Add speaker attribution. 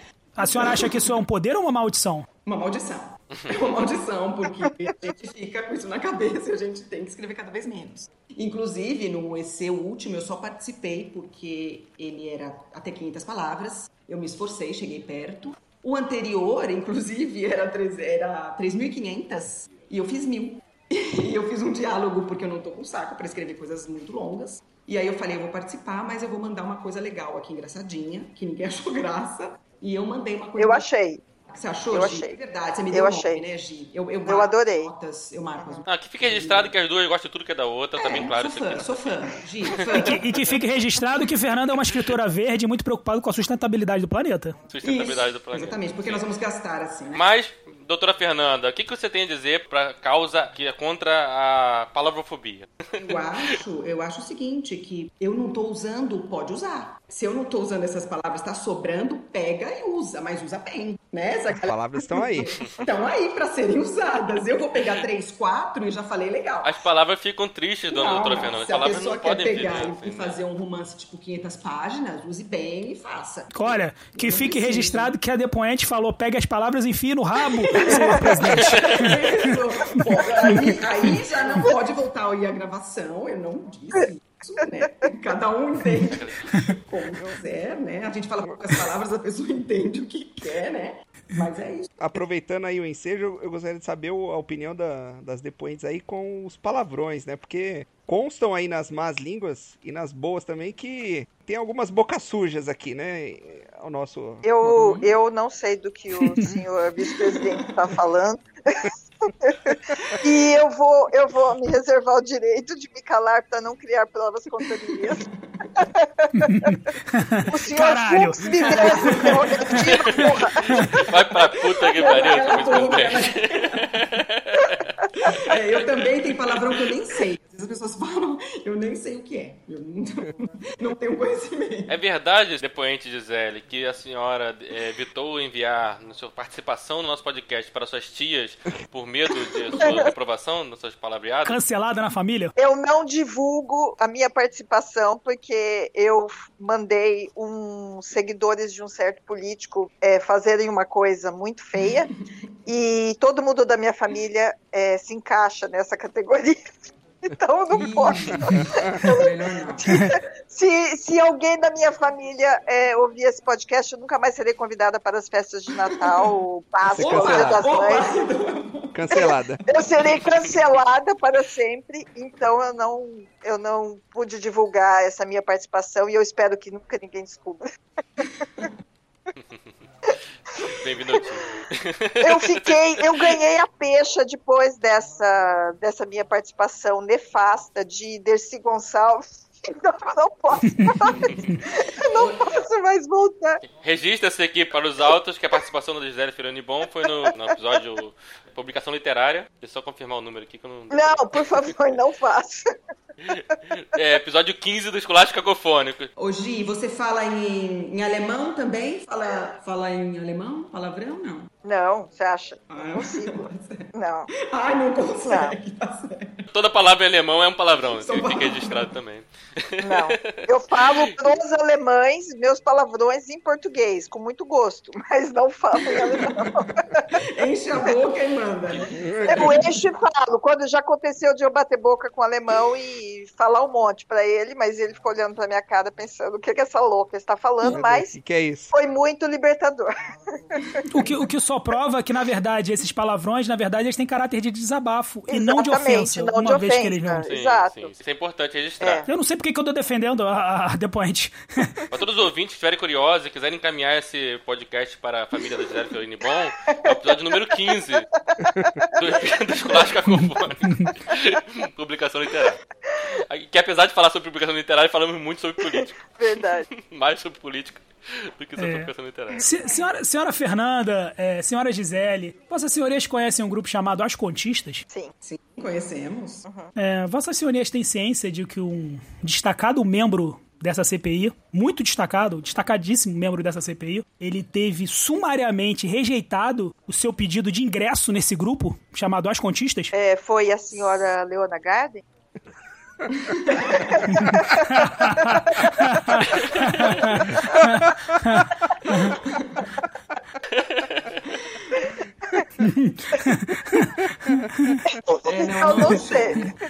Speaker 1: A senhora acha que isso é um poder ou uma maldição?
Speaker 2: Uma maldição. É uma maldição, porque a gente fica com isso na cabeça e a gente tem que escrever cada vez menos. Inclusive, no EC último, eu só participei porque ele era até 500 palavras. Eu me esforcei, cheguei perto. O anterior, inclusive, era três- era 3.500 e eu fiz mil. E eu fiz um diálogo porque eu não tô com saco para escrever coisas muito longas. E aí eu falei, eu vou participar, mas eu vou mandar uma coisa legal aqui, engraçadinha, que ninguém achou graça. E eu mandei uma coisa
Speaker 3: Eu achei.
Speaker 2: você achou,
Speaker 3: Eu
Speaker 2: Gi?
Speaker 3: achei.
Speaker 2: É verdade, você me
Speaker 3: Eu
Speaker 2: deu o
Speaker 3: achei.
Speaker 2: nome, né, Gi? Eu, eu,
Speaker 3: adorei.
Speaker 2: As notas, eu marco as notas.
Speaker 4: Ah, que fica registrado que as duas gostam de tudo que é da outra, tá bem
Speaker 2: É,
Speaker 4: claro isso
Speaker 2: sou fã,
Speaker 4: aqui.
Speaker 2: sou fã, Gi, fã.
Speaker 1: E que fique registrado que Fernanda é uma escritora verde e muito preocupada com a sustentabilidade do planeta.
Speaker 4: Sustentabilidade
Speaker 2: Isso,
Speaker 4: é do planeta.
Speaker 2: Exatamente, porque nós vamos gastar assim, né?
Speaker 4: Mas, doutora Fernanda, o que, que você tem a dizer pra causa que é contra a palavrofobia?
Speaker 2: Eu acho, eu acho o seguinte, que eu não tô usando, pode usar. Se eu não tô usando essas palavras, tá sobrando, pega e usa, mas usa bem, né? Essa
Speaker 5: As palavras estão aí.
Speaker 2: Estão aí pra serem usadas. Eu vou pegar três, quatro e já falei legal.
Speaker 4: As palavras ficam tristes, dona doutora Fernanda. As
Speaker 2: se a
Speaker 4: palavras
Speaker 2: pessoa
Speaker 4: não
Speaker 2: quer
Speaker 4: podem vir.
Speaker 2: pegar e-
Speaker 4: assim,
Speaker 2: e
Speaker 4: né?
Speaker 2: fazer um romance tipo 500 páginas, use bem e faça.
Speaker 1: Olha, que
Speaker 2: Não
Speaker 1: fique
Speaker 3: né?
Speaker 2: precisa.
Speaker 1: registrado que a depoente falou: pegue as palavras e enfie no rabo, senhor presidente.
Speaker 2: Bom, aí, aí já não pode voltar a ouvir a gravação, eu não disse isso, né? Cada um entende como quiser, né? A gente fala poucas palavras, a pessoa entende o que quer, né? Mas é isso.
Speaker 5: Aproveitando aí o ensejo, eu- eu gostaria de saber o- a opinião da- das depoentes aí com os palavrões, né? Porque constam aí nas más línguas e nas boas também que tem algumas bocas sujas aqui, né? E- O nosso.
Speaker 1: Uhum.
Speaker 3: Eu, eu não sei do que o senhor vice-presidente está falando. e eu vou, eu vou me reservar o direito de me calar para não criar provas contra mim mesmo. o senhor
Speaker 1: Caralho.
Speaker 3: Fux me deu essa prerrogativa, porra.
Speaker 4: Vai pra puta que pariu,
Speaker 2: Aquela
Speaker 4: muito
Speaker 2: boca,
Speaker 4: bem.
Speaker 2: mas- É, eu também tenho palavrão que eu nem sei. Às vezes as pessoas falam, eu nem sei o que é. Eu não, não tenho conhecimento.
Speaker 4: É verdade, depoente Gisele, que a senhora eh, evitou enviar na sua participação no nosso podcast para suas tias por medo de sua reprovação, das suas palavreadas?
Speaker 1: Cancelada na família?
Speaker 3: Eu não divulgo a minha participação porque eu mandei um seguidores de um certo político eh, fazerem uma coisa muito feia e todo mundo da minha família eh, se encaixa nessa categoria. Então eu não posso.
Speaker 2: Melhor não.
Speaker 3: Se, se alguém da minha família eh, ouvir esse podcast, eu nunca mais serei convidada para as festas de Natal, Páscoa,
Speaker 5: Opa,
Speaker 3: Dia das Mães.
Speaker 5: Cancelada.
Speaker 3: Eu serei cancelada para sempre, então eu não, eu não pude divulgar essa minha participação e eu espero que nunca ninguém descubra.
Speaker 4: Bem-vindo ao time.
Speaker 3: Eu fiquei, eu ganhei a peixa depois dessa, dessa minha participação nefasta de Dercy Gonçalves. Então eu não posso mais, eu não posso mais voltar.
Speaker 4: Registra-se aqui para os autos que a participação da Gisele Firani Bom foi no, no episódio publicação literária. Deixa eu só confirmar o número aqui que eu não.
Speaker 3: Não, por favor, não faça.
Speaker 4: É, episódio 15 do Esculacho Cacofônico.
Speaker 2: Ô Gi, você fala em, em alemão também? Fala, fala em alemão? Palavrão? Não.
Speaker 3: Não, você acha?
Speaker 2: Ah,
Speaker 3: consigo.
Speaker 2: consegue.
Speaker 3: Não.
Speaker 2: Ai, não consegue. Tá certo.
Speaker 4: Toda palavra em alemão é um palavrão,
Speaker 2: São
Speaker 4: que fica
Speaker 2: palavras.
Speaker 4: registrado também.
Speaker 3: Não. Eu falo pros alemães meus palavrões em português, com muito gosto, mas não falo em alemão.
Speaker 2: Enche a boca e manda. né?
Speaker 3: Eu encho e falo. Quando já aconteceu de eu bater boca com o alemão e falar um monte pra ele, mas ele ficou olhando pra minha cara pensando o que, que essa louca está falando,
Speaker 5: O
Speaker 3: mas
Speaker 5: que, que é isso?
Speaker 3: foi muito libertador.
Speaker 1: O que, o que só prova que, na verdade, esses palavrões, na verdade, eles têm caráter de desabafo e não de
Speaker 3: Exatamente,
Speaker 1: ofensa.
Speaker 3: não
Speaker 1: uma
Speaker 3: de
Speaker 1: vez que
Speaker 3: ofensa.
Speaker 1: eles não.
Speaker 4: Sim,
Speaker 3: Exato.
Speaker 4: sim. Isso é importante registrar.
Speaker 1: Eu não sei porque que eu tô defendendo a, a The Point.
Speaker 4: Para todos os ouvintes que estiverem curiosos e quiserem encaminhar esse podcast para a família da Gisele Fiorine Bom, é o episódio número 15 do, do Esculacho Cacofônico. publicação literária. Que apesar de falar sobre publicação literária, falamos muito sobre política.
Speaker 3: Verdade.
Speaker 4: Mais sobre política do que sobre
Speaker 1: É.
Speaker 4: publicação literária.
Speaker 1: Se- senhora, senhora Fernanda, é, senhora Gisele, vossas senhorias conhecem um grupo chamado As Contistas?
Speaker 3: Sim.
Speaker 2: Sim, conhecemos.
Speaker 3: Uhum.
Speaker 1: É, vossas senhorias têm ciência de que um destacado membro dessa CPI, muito destacado, destacadíssimo membro dessa CPI, ele teve sumariamente rejeitado o seu pedido de ingresso nesse grupo chamado As Contistas?
Speaker 3: É, foi a senhora Leona Garden?
Speaker 2: É,
Speaker 3: Eu não sei.